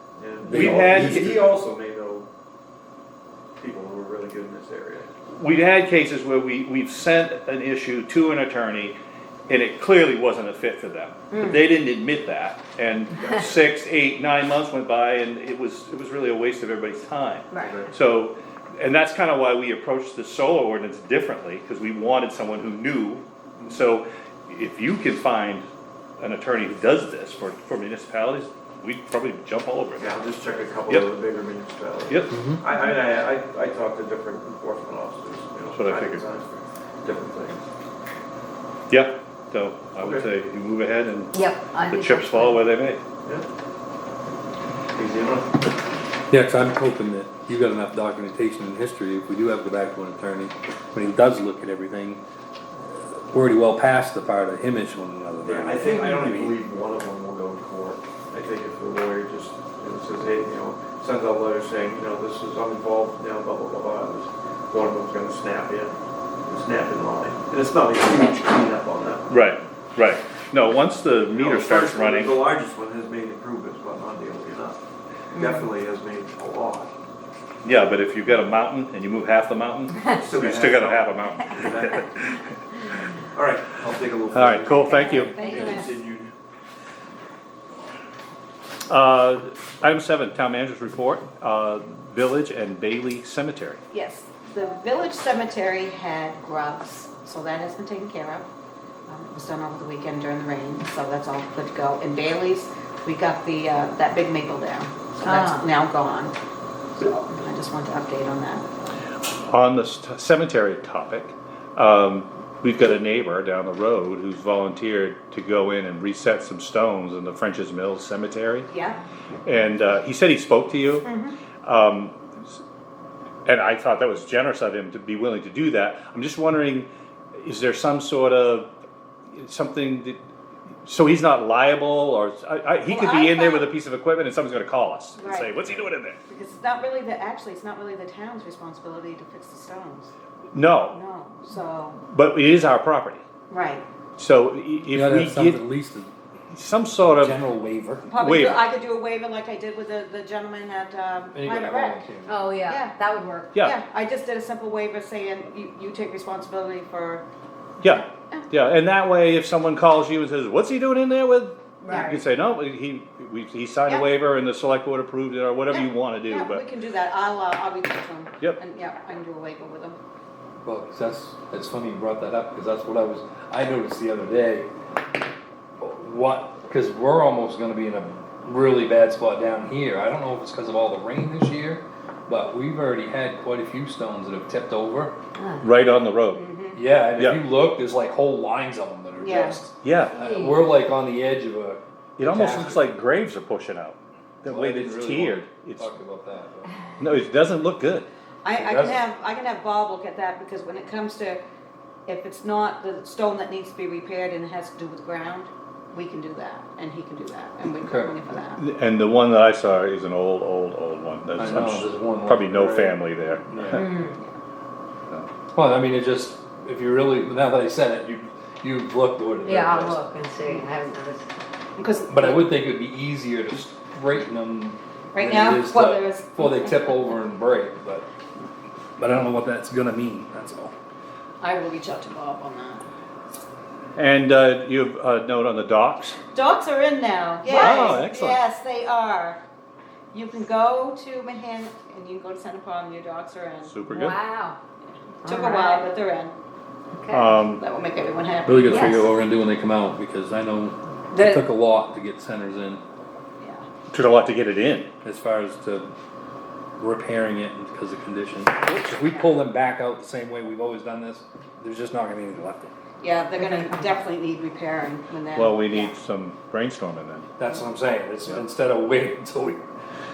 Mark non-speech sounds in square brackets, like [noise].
yeah. They We've all had- He he also may know people who are really good in this area. We've had cases where we, we've sent an issue to an attorney and it clearly wasn't a fit for them. Mm. But they didn't admit that [laughs] and six, eight, nine months went by and it was, it was really a waste of everybody's time. Right. So, and that's kind of why we approached the solar ordinance differently, because we wanted someone who knew. So if you can find an attorney who does this for, for municipalities, we'd probably jump all over Yeah, Mm-hmm. it. I'll just check a couple Yep. of the bigger municipalities. Yep, Mm-hmm. I, I, I, I- I talk to different enforcement officers, you know. That's what I time to figured. time for Different things. yeah, so I would say Okay. you move ahead and Yep. I the think chips that's fall where good. they may. Yeah. Easy enough. Yeah, i I'm hoping that you've got enough documentation and history, if we do have to go back to an attorney, when he does look at everything, uh, we're already well past the part of him issuing another Yeah, variance. I think, I don't even believe one of them will go to court. I think if the lawyer just, you know, says, hey, you know, sends out letters saying, you know, this is, I'm involved now, blah, blah, blah, blah, and this- one of them's gonna snap in, snap in line. And it's not a huge cleanup on that. Right, right. No, once the You know, meter the starts first one, The running, largest one has made improvements, but not nearly enough. Definitely has made a lot. yeah, but if you've got a mountain and you move half the [laughs] mountain, you still got a half a mountain. [laughs] Exactly. All right, I'll take a little. All right, cool, thank you. Thank you. Continued. Uh, Item seven, town manager's report, uh, Village and Bailey Cemetery. Yes, the village cemetery had grubs, so that has been taken care of. Um, It was done over the weekend during the rain, so that's all good to go. And Bailey's, we got the, uh, that big maple down, Ah. so that's now gone. So I just wanted to update on that. On the st- cemetery topic, um, we've got a neighbor down the road who's volunteered to go in and reset some stones in the French's Mills Cemetery. Yeah, And uh, he said he spoke to you. Mm-hmm. Um, and I thought that was generous of him to be willing to do that. I'm just wondering, is there some sort of something that, so he's not liable or I, I, he could Well, be I in there thought- with a piece of equipment and someone's going to call us and say, Right. what's he doing in there? because it's not really the, actually, it's not really the town's responsibility to fix the stones. No, No, so, but it is our property. right. So i- if You gotta have we something, get at least some sort a of general waiver. Probably, do- Waiver. I could do a waiver like I did with the, the gentleman at, um, Private Rec. Oh, yeah, Yeah. that would work. Yeah. I just did a simple waiver saying you, you take responsibility for. yeah yeah and that way if someone calls you and says what's he doing in there with you can Right. say no he we, he signed a Yeah. waiver and the select board approved it or whatever you Yeah, want to do yeah, but we can do that. I'll uh, I'll reach out to him. Yep. And yeah, I can do a waiver with him. Well, 'cause that's, that's funny you brought that up, because that's what I was, I noticed the other day. What, because we're almost gonna be in a really bad spot down here, I don't know if it's because of all the rain this year, but we've already had quite a few stones that have tipped over. right on the road Yeah, and Yeah. if you look, there's like whole lines of them that are Yeah. just. yeah uh, we're like on the edge of a. It almost looks like graves are pushing out. The Well, way I that didn't it's really tiered. wanna It's, Talk about that. but- no, it doesn't look good. I, I can That's- have I can have Bob look at that because when it comes to if it's not the stone that needs to be repaired and it has to do with ground, we can do that and he can do that and we can Okay. bring it for that. And the one that I saw is an old, old, old one. That's, I know, I'm s- there's one probably like no that. family there. Well, I mean, it just, if you really, now that I said it, you, you looked what it Yeah, I'll was. look and see. I haven't noticed. Because But I would think it'd be easier to straighten them. Right than it now? is to- Well, there is- Before they tip over and break, but. But I don't know what that's gonna mean, that's all. I will reach out to Bob on that. And uh, you have a note on the docks. Dogs are in now. Yes. Wow, excellent. Yes, they are. You can go to Mahan and you can go to Center Pond and your dogs are in. Super good. Wow. Took a All right. while, but they're in. Okay. Um, That will make everyone happy. Really gotta figure Yes. out what we're gonna do when they come out, because I know The- it took a lot to get centers in, Yeah. took a lot to get it in. as far as to repairing it because of condition. If we pull them back out the same way we've always done this, there's just not gonna be anything left. Yeah, they're gonna definitely need repairing when they're. Well, we need some brainstorming then. [laughs] That's what I'm saying, it's instead of waiting until we